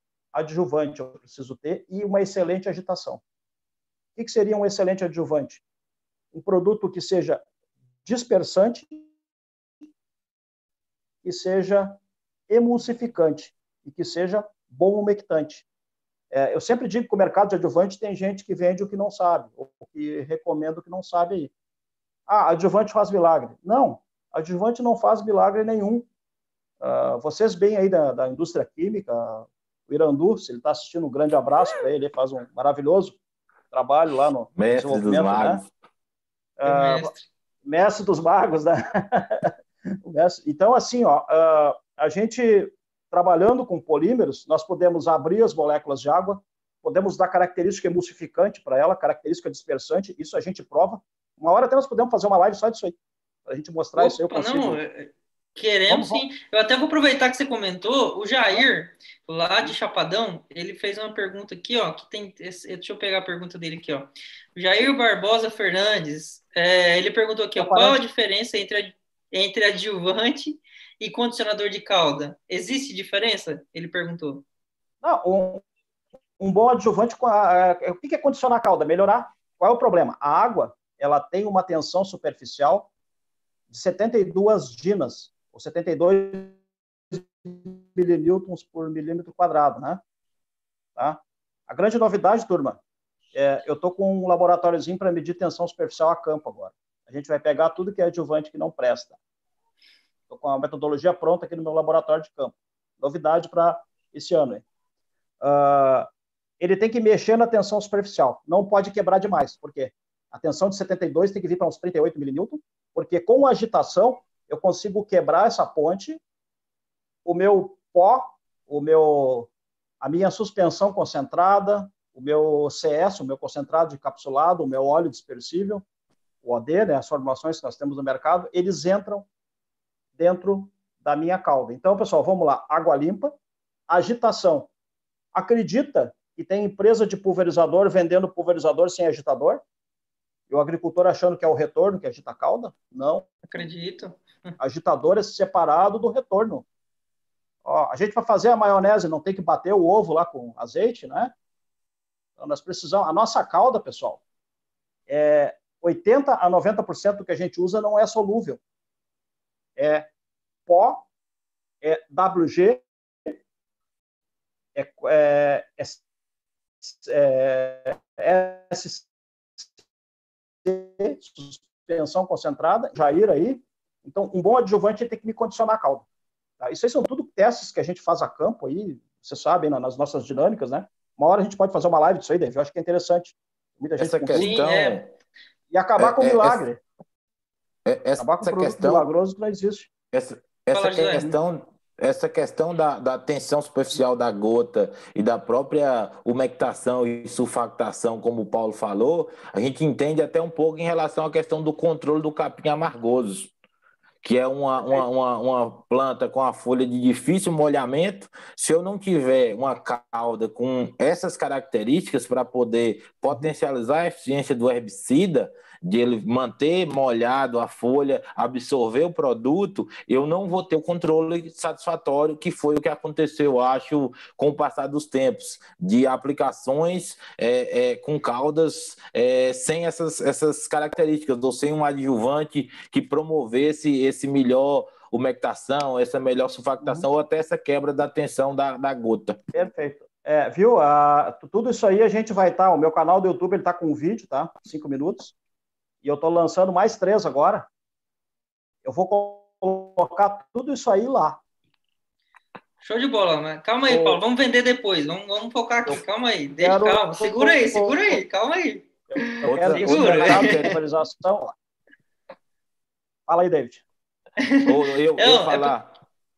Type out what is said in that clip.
adjuvante eu preciso ter e uma excelente agitação. O que seria um excelente adjuvante? Um produto que seja dispersante e seja emulsificante e que seja bom umectante. É, eu sempre digo que o mercado de adjuvante tem gente que vende o que não sabe, ou que recomenda o que não sabe aí. Ah, adjuvante faz milagre. Não, adjuvante não faz milagre nenhum. Uh, vocês bem aí da, da, indústria química, o Irandu, se ele está assistindo, um grande abraço para ele, ele faz um maravilhoso trabalho lá no mestre desenvolvimento, dos né? magos. né? Uh, mestre. mestre dos magos, né? então, assim, ó, uh, a gente trabalhando com polímeros, nós podemos abrir as moléculas de água, podemos dar característica emulsificante para ela, característica dispersante, isso a gente prova. Uma hora até nós podemos fazer uma live só disso aí, para a gente mostrar Opa, isso aí. Eu consigo... Não, é, é, queremos sim. Eu até vou aproveitar que você comentou, o Jair, lá de Chapadão, ele fez uma pergunta aqui, ó, que tem, deixa eu pegar a pergunta dele aqui, ó. Jair Barbosa Fernandes, é, ele perguntou aqui, ó, qual a diferença entre, entre adjuvante e condicionador de cauda. Existe diferença? Ele perguntou. Não, um, um bom adjuvante. É, o que é condicionar a cauda? Melhorar. Qual é o problema? A água ela tem uma tensão superficial de 72 dinas, ou 72 milinewtons por milímetro quadrado, né? Tá? A grande novidade, turma, é, eu estou com um laboratóriozinho para medir tensão superficial a campo agora. A gente vai pegar tudo que é adjuvante que não presta. Estou com a metodologia pronta aqui no meu laboratório de campo. Novidade para esse ano. Uh, ele tem que mexer na tensão superficial. Não pode quebrar demais. Por quê? A tensão de 72 tem que vir para uns 38 milínewton, porque com agitação eu consigo quebrar essa ponte, o meu pó, o meu, a minha suspensão concentrada, o meu CS, o meu concentrado encapsulado, o meu óleo dispersível, o OD, né, as formulações que nós temos no mercado, eles entram dentro da minha cauda. Então, pessoal, vamos lá. Água limpa, agitação. Acredita que tem empresa de pulverizador vendendo pulverizador sem agitador? E o agricultor achando que é o retorno que agita a cauda? Não. Acredito. Agitador é separado do retorno. Ó, a gente vai fazer a maionese, não tem que bater o ovo lá com azeite, né? Então, nós precisamos. A nossa cauda, pessoal, é 80 a 90% do que a gente usa não é solúvel. É pó, é WG, é, é, é, é SC, suspensão concentrada, Jair aí. Então, um bom adjuvante tem que me condicionar a calda. Tá? Isso aí são tudo testes que a gente faz a campo aí, vocês sabem, nas nossas dinâmicas, né? Uma hora a gente pode fazer uma live disso aí, Dave. Eu acho que é interessante. Muita gente essa questão é... e acabar é, com o é, milagre. Essa, acabar com o questão milagroso que não existe. Essa, essa questão essa questão da, da tensão superficial da gota e da própria umectação e sulfactação, como o Paulo falou, a gente entende até um pouco em relação à questão do controle do capim amargoso que é uma, uma, uma, uma, planta com a folha de difícil molhamento, se eu não tiver uma cauda com essas características para poder potencializar a eficiência do herbicida, de ele manter molhado a folha, absorver o produto, eu não vou ter o controle satisfatório, que foi o que aconteceu, acho, com o passar dos tempos, de aplicações é, é, com caudas é, sem essas, essas características, ou sem um adjuvante que promovesse esse melhor umectação, essa melhor sulfactação uhum. ou até essa quebra da tensão da, da gota. Perfeito. É, viu? Ah, tudo isso aí a gente vai estar. Tá, o meu canal do YouTube ele está com um vídeo, tá? Cinco minutos e eu estou lançando mais três agora. Eu vou colocar tudo isso aí lá. Show de bola, mas calma aí, Paulo. Vamos vender depois. Vamos, vamos focar aqui. Calma aí. Deixa, quero... calma. Segura aí, segura aí. Calma aí. Eu quero segura. Fala aí, David. Eu, eu, eu é falar.